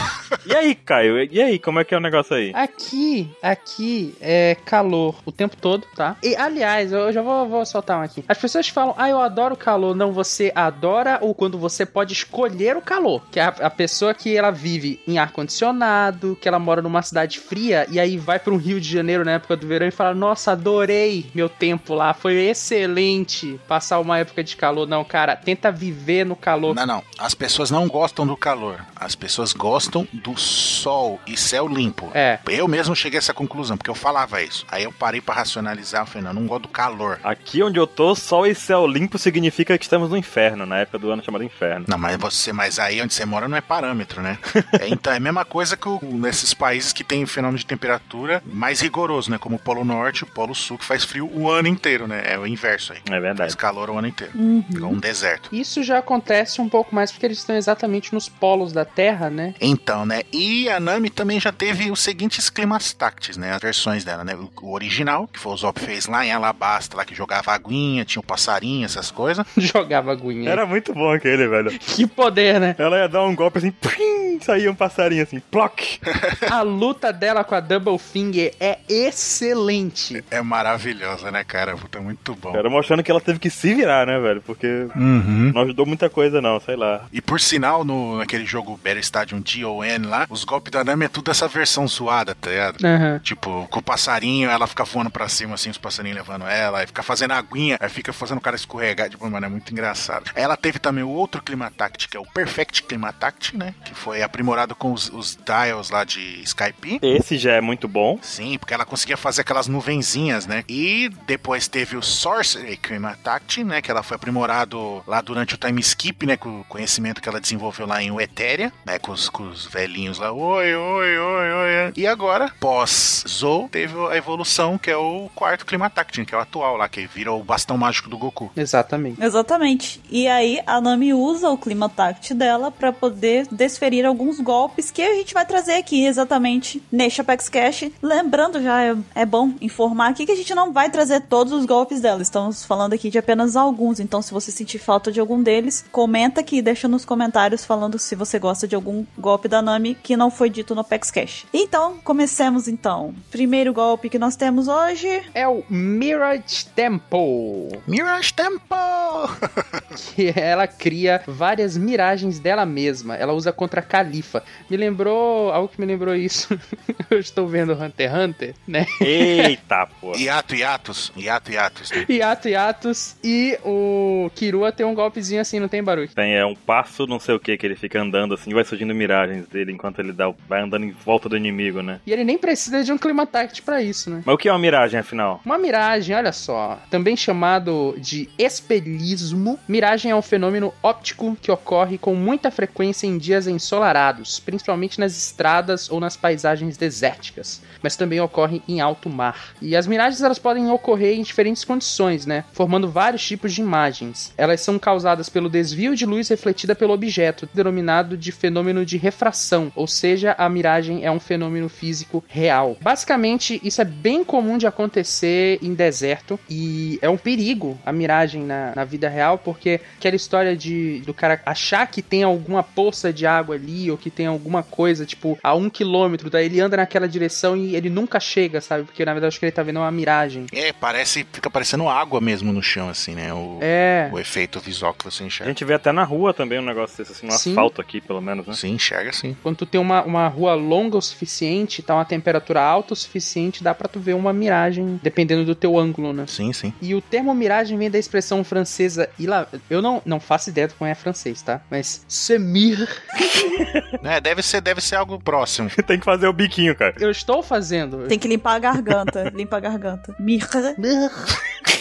E aí, Caio? E aí, como é que é o negócio aí? Aqui, aqui é calor o tempo todo, tá? E, aliás, eu já vou, vou soltar um aqui. As pessoas falam, ah, eu adoro o calor. Não, você adora ou quando você pode escolher o calor. Que é a, a pessoa que ela vive em ar-condicionado, que ela mora numa cidade fria e aí vai para um Rio de Janeiro na época do verão e fala, nossa, adorei meu tempo lá. Foi excelente passar uma época de calor. Não, cara, tenta viver no calor. Não, não. As pessoas não gostam do calor. As pessoas gostam do sol e céu limpo. É. Eu mesmo cheguei a essa conclusão, porque eu falava isso. Aí eu parei pra racionalizar, eu falei, não, eu não gosto do calor. Aqui onde eu tô, sol e céu limpo significa que estamos no inferno, na época do ano chamado inferno. Não, mas você, mas aí onde você mora não é parâmetro, né? É, então é a mesma coisa que o- nesses países que tem fenômeno de temperatura mais rigoroso, né? Como o Polo Norte, o Polo Sul, que faz frio o ano inteiro, né? É o inverso aí. É verdade. Faz calor o ano inteiro. Igual um deserto. Isso já acontece um pouco mais porque eles estão exatamente nos polos da Terra, né? Então, né? E a Nami também já teve os seguintes climas tácteis, né? As versões dela, né? O- O original, que foi o Zop fez lá em Alabasta, lá que jogava aguinha, tinha o passarinho, essas coisas. Jogava aguinha. Era muito bom aquele, velho. Que poder, né? Ela ia dar um golpe assim, prim, saía um passarinho assim, ploc. A luta dela com a Double Finger é excelente. É maravilhosa, né, cara? Puta, muito bom. Era mostrando que ela teve que se virar, né, velho? Porque Uhum. não ajudou muita coisa, não, sei lá. E por sinal, no, naquele jogo Battle Stadium D.O.N. lá, os golpes da Nami é tudo essa versão zoada, tá ligado? Aham. Tipo, com o passarinho, ela fica voando pra cima, assim, os passarinhos levando ela, aí fica fazendo aguinha, aí fica fazendo o cara escorregar, tipo, mano, é muito engraçado. Ela teve também o outro Climatact, que é o Perfect Climatact, né? Que foi aprimorado com os, os dials lá de Skype. Esse já é muito bom. Sim, porque ela conseguia fazer aquelas nuvenzinhas, né? E depois teve o Sorcery Cream Attack, né? Que ela foi aprimorado lá durante o time skip, né? Com o conhecimento que ela desenvolveu lá em Etheria, né? Com os, com os velhinhos lá. Oi, oi, oi, oi. E agora, pós Zou, teve a evolução, que é o quarto Cream Attack, que é o atual lá, que virou o bastão mágico do Goku. Exatamente. Exatamente. E aí a Nami usa o clima tact dela pra poder desferir alguns golpes que a gente vai trazer aqui exatamente neste Apex Cash. Lembrando, já é, é bom informar aqui que a gente não vai trazer todos os golpes dela. Estamos falando aqui de apenas alguns. Então, se você sentir falta de algum deles, comenta aqui, deixa nos comentários falando se você gosta de algum golpe da Nami que não foi dito no Apex Cash. Então, comecemos então. Primeiro golpe que nós temos hoje. É o Mirage Temple. Mirage Tempo! que ela cria várias miragens dela mesma. Ela usa contra a Califa. Me lembrou. Algo que me lembrou isso. Eu estou vendo Hunter x Hunter, né? Eita, pô. Iato, hiatus. Iato, hiatus. né? Yato Yatos. E o Kirua tem um golpezinho assim, não tem barulho. Tem é um passo, não sei o que, que ele fica andando assim, vai surgindo miragens dele enquanto ele dá, o- vai andando em volta do inimigo, né? E ele nem precisa de um Climatact pra isso, né? Mas o que é uma miragem, afinal? Uma miragem, olha só, também chamado de espelhismo. Miragem é um fenômeno óptico que ocorre com muita frequência em dias ensolarados, principalmente nas estradas ou nas paisagens desérticas, mas também ocorre em alto mar. E as miragens elas podem ocorrer em diferentes condições, né, formando vários tipos de imagens. Elas são causadas pelo desvio de luz refletida pelo objeto, denominado de fenômeno de refração, ou seja, a miragem é um fenômeno físico real. Basicamente, isso é bem comum de acontecer em deserto e é um perigo a miragem na, na vida real, porque aquela história de do cara achar que tem alguma poça de água ali ou que tem alguma coisa, tipo, a um quilômetro, daí ele anda naquela direção e ele nunca chega, sabe? Porque na verdade eu acho que ele tá vendo uma miragem. É, parece, fica parecendo água mesmo no chão, assim, né? O, É. o efeito visual que você A enxerga. gente vê até na rua também um negócio desse, assim, no Sim. asfalto aqui, pelo menos, né? Você enxerga sim. Quando tu tem uma, uma rua longa o suficiente, tá uma temperatura alta o suficiente, dá pra tu ver uma miragem, dependendo do teu ângulo, né? Sim, sim. E o termo miragem vem da expressão francesa ila... Eu não, não faço ideia de como é francês, tá? Mas semir. É, deve ser, deve ser algo próximo. Tem que fazer o biquinho, cara. Eu estou fazendo. Tem que limpar a garganta. Limpa a garganta. Mirra.